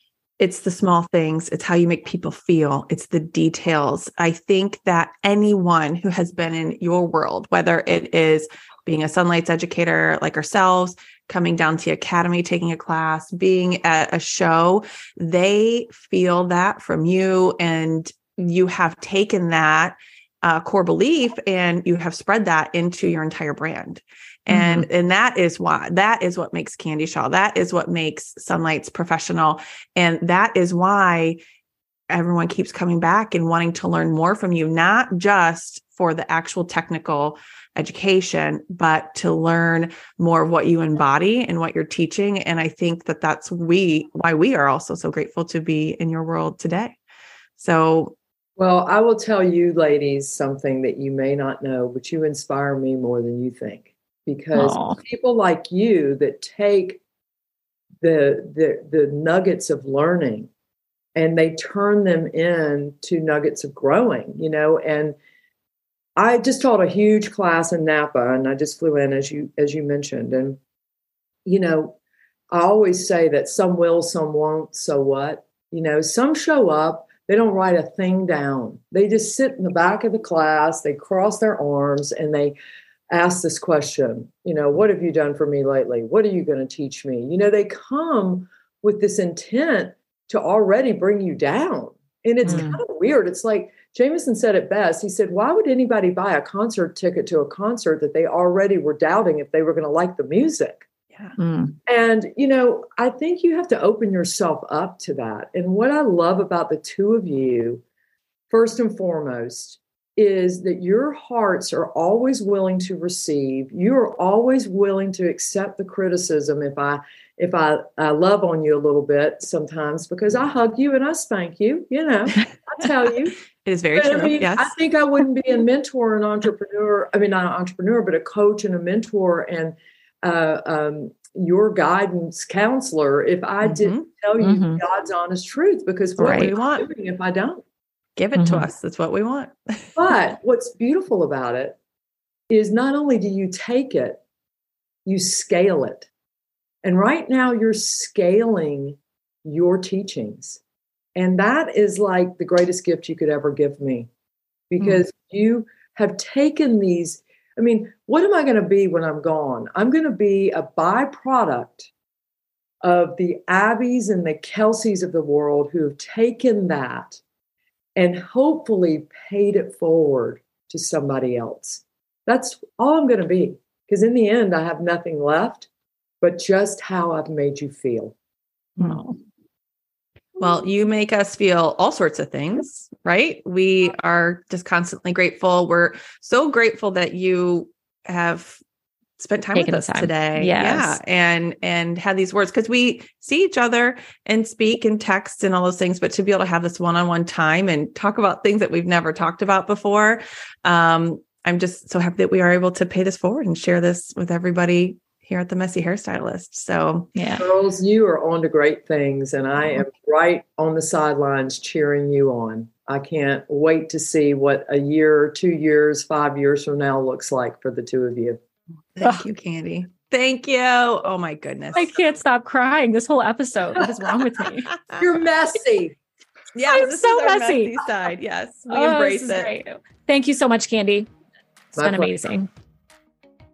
it's the small things. It's how you make people feel. It's the details. I think that anyone who has been in your world, whether it is being a sunlights educator like ourselves, coming down to the academy, taking a class, being at a show, they feel that from you. And you have taken that uh, core belief and you have spread that into your entire brand and mm-hmm. and that is why that is what makes candy shaw. That is what makes sunlight's professional. And that is why everyone keeps coming back and wanting to learn more from you not just for the actual technical education but to learn more of what you embody and what you're teaching. And i think that that's we why we are also so grateful to be in your world today. So well i will tell you ladies something that you may not know but you inspire me more than you think because Aww. people like you that take the, the the nuggets of learning and they turn them into nuggets of growing you know and I just taught a huge class in Napa, and I just flew in as you as you mentioned, and you know, I always say that some will, some won't. So what? You know, some show up, they don't write a thing down. They just sit in the back of the class, they cross their arms, and they ask this question. You know, what have you done for me lately? What are you going to teach me? You know, they come with this intent to already bring you down. And it's mm. kind of weird. It's like Jameson said it best. He said, Why would anybody buy a concert ticket to a concert that they already were doubting if they were going to like the music? Yeah. Mm. And, you know, I think you have to open yourself up to that. And what I love about the two of you, first and foremost, is that your hearts are always willing to receive. You are always willing to accept the criticism if I if I, I love on you a little bit sometimes because I hug you and I spank you, you know, I tell you. it is very but, true. I mean, yes. I think I wouldn't be a mentor, an entrepreneur. I mean, not an entrepreneur, but a coach and a mentor and uh, um, your guidance counselor if I mm-hmm. didn't tell you mm-hmm. God's honest truth because what right. we want if I don't? Give it mm-hmm. to us. That's what we want. but what's beautiful about it is not only do you take it, you scale it. And right now, you're scaling your teachings. And that is like the greatest gift you could ever give me because mm. you have taken these. I mean, what am I going to be when I'm gone? I'm going to be a byproduct of the Abbeys and the Kelseys of the world who have taken that and hopefully paid it forward to somebody else. That's all I'm going to be. Because in the end, I have nothing left but just how I've made you feel. Oh. Well, you make us feel all sorts of things, right? We are just constantly grateful. We're so grateful that you have spent time Taking with us time. today. Yes. Yeah. And and had these words because we see each other and speak and text and all those things, but to be able to have this one-on-one time and talk about things that we've never talked about before. Um, I'm just so happy that we are able to pay this forward and share this with everybody here at the Messy Hairstylist. So, yeah. Girls, you are on to great things, and I am right on the sidelines cheering you on. I can't wait to see what a year, two years, five years from now looks like for the two of you. Thank you, Candy. Thank you. Oh my goodness. I can't stop crying this whole episode. What is wrong with me? You're messy. Yeah, I'm so messy. messy. side. Yes, we oh, embrace it. Great. Thank you so much, Candy. It's my been pleasure. amazing.